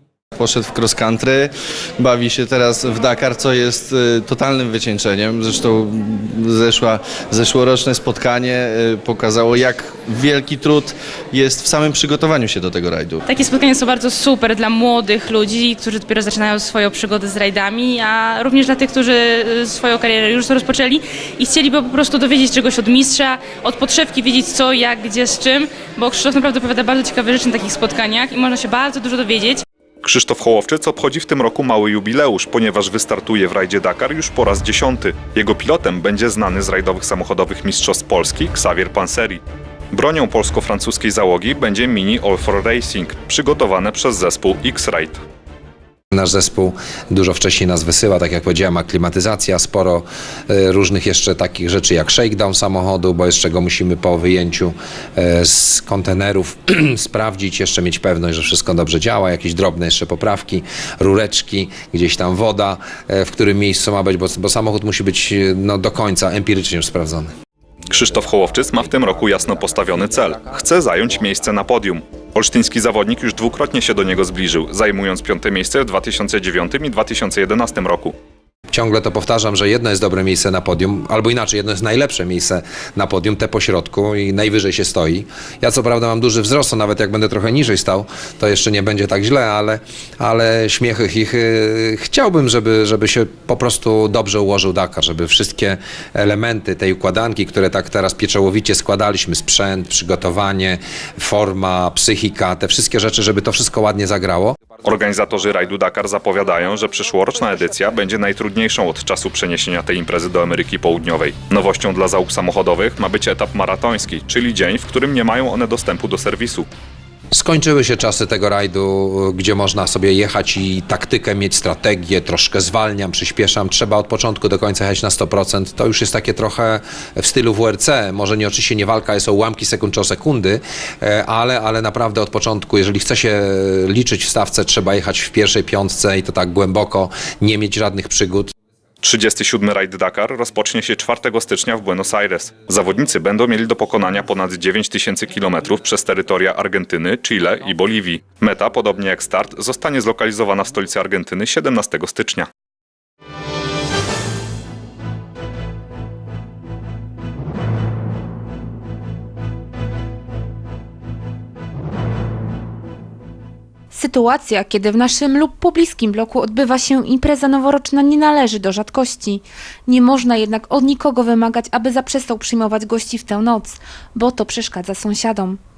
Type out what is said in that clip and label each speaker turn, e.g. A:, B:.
A: Poszedł w cross country, bawi się teraz w Dakar, co jest y, totalnym wycieńczeniem. Zresztą zeszła, zeszłoroczne spotkanie y, pokazało, jak wielki trud jest w samym przygotowaniu się do tego rajdu.
B: Takie spotkania są bardzo super dla młodych ludzi, którzy dopiero zaczynają swoją przygodę z rajdami, a również dla tych, którzy y, swoją karierę już rozpoczęli i chcieliby po prostu dowiedzieć czegoś od mistrza, od podszewki, wiedzieć co, jak, gdzie, z czym, bo Krzysztof naprawdę opowiada bardzo ciekawe rzeczy na takich spotkaniach i można się bardzo dużo dowiedzieć.
C: Krzysztof Hołowczyc obchodzi w tym roku mały jubileusz, ponieważ wystartuje w rajdzie Dakar już po raz dziesiąty. Jego pilotem będzie znany z rajdowych samochodowych mistrzostw Polski Xavier Panseri. Bronią polsko-francuskiej załogi będzie Mini All for Racing, przygotowane przez zespół X-Ride.
D: Nasz zespół dużo wcześniej nas wysyła, tak jak powiedziałem, ma klimatyzacja, sporo e, różnych jeszcze takich rzeczy jak shakedown samochodu, bo jeszcze go musimy po wyjęciu e, z kontenerów sprawdzić, jeszcze mieć pewność, że wszystko dobrze działa, jakieś drobne jeszcze poprawki, rureczki, gdzieś tam woda, e, w którym miejscu ma być, bo, bo samochód musi być no, do końca empirycznie już sprawdzony.
C: Krzysztof Hołowczyc ma w tym roku jasno postawiony cel. Chce zająć miejsce na podium. Olsztyński zawodnik już dwukrotnie się do niego zbliżył, zajmując piąte miejsce w 2009 i 2011 roku.
D: Ciągle to powtarzam, że jedno jest dobre miejsce na podium, albo inaczej, jedno jest najlepsze miejsce na podium, te po środku i najwyżej się stoi. Ja co prawda mam duży wzrost, to nawet jak będę trochę niżej stał, to jeszcze nie będzie tak źle, ale, ale śmiechy chichy. Chciałbym, żeby, żeby się po prostu dobrze ułożył Dakar, żeby wszystkie elementy tej układanki, które tak teraz pieczołowicie składaliśmy, sprzęt, przygotowanie, forma, psychika, te wszystkie rzeczy, żeby to wszystko ładnie zagrało.
C: Organizatorzy rajdu Dakar zapowiadają, że przyszłoroczna edycja będzie najtrudniejszą od czasu przeniesienia tej imprezy do Ameryki Południowej. Nowością dla załóg samochodowych ma być etap maratoński, czyli dzień, w którym nie mają one dostępu do serwisu.
D: Skończyły się czasy tego rajdu, gdzie można sobie jechać i taktykę mieć, strategię, troszkę zwalniam, przyspieszam. Trzeba od początku do końca jechać na 100%. To już jest takie trochę w stylu WRC. Może nie oczywiście nie walka jest o ułamki sekund czy o sekundy, e, ale, ale naprawdę od początku, jeżeli chce się liczyć w stawce, trzeba jechać w pierwszej piątce i to tak głęboko, nie mieć żadnych przygód.
C: 37. rajd Dakar rozpocznie się 4 stycznia w Buenos Aires. Zawodnicy będą mieli do pokonania ponad 9 tysięcy kilometrów przez terytoria Argentyny, Chile i Boliwii. Meta, podobnie jak start, zostanie zlokalizowana w stolicy Argentyny 17 stycznia.
E: Sytuacja, kiedy w naszym lub pobliskim bloku odbywa się impreza noworoczna nie należy do rzadkości. Nie można jednak od nikogo wymagać, aby zaprzestał przyjmować gości w tę noc, bo to przeszkadza sąsiadom.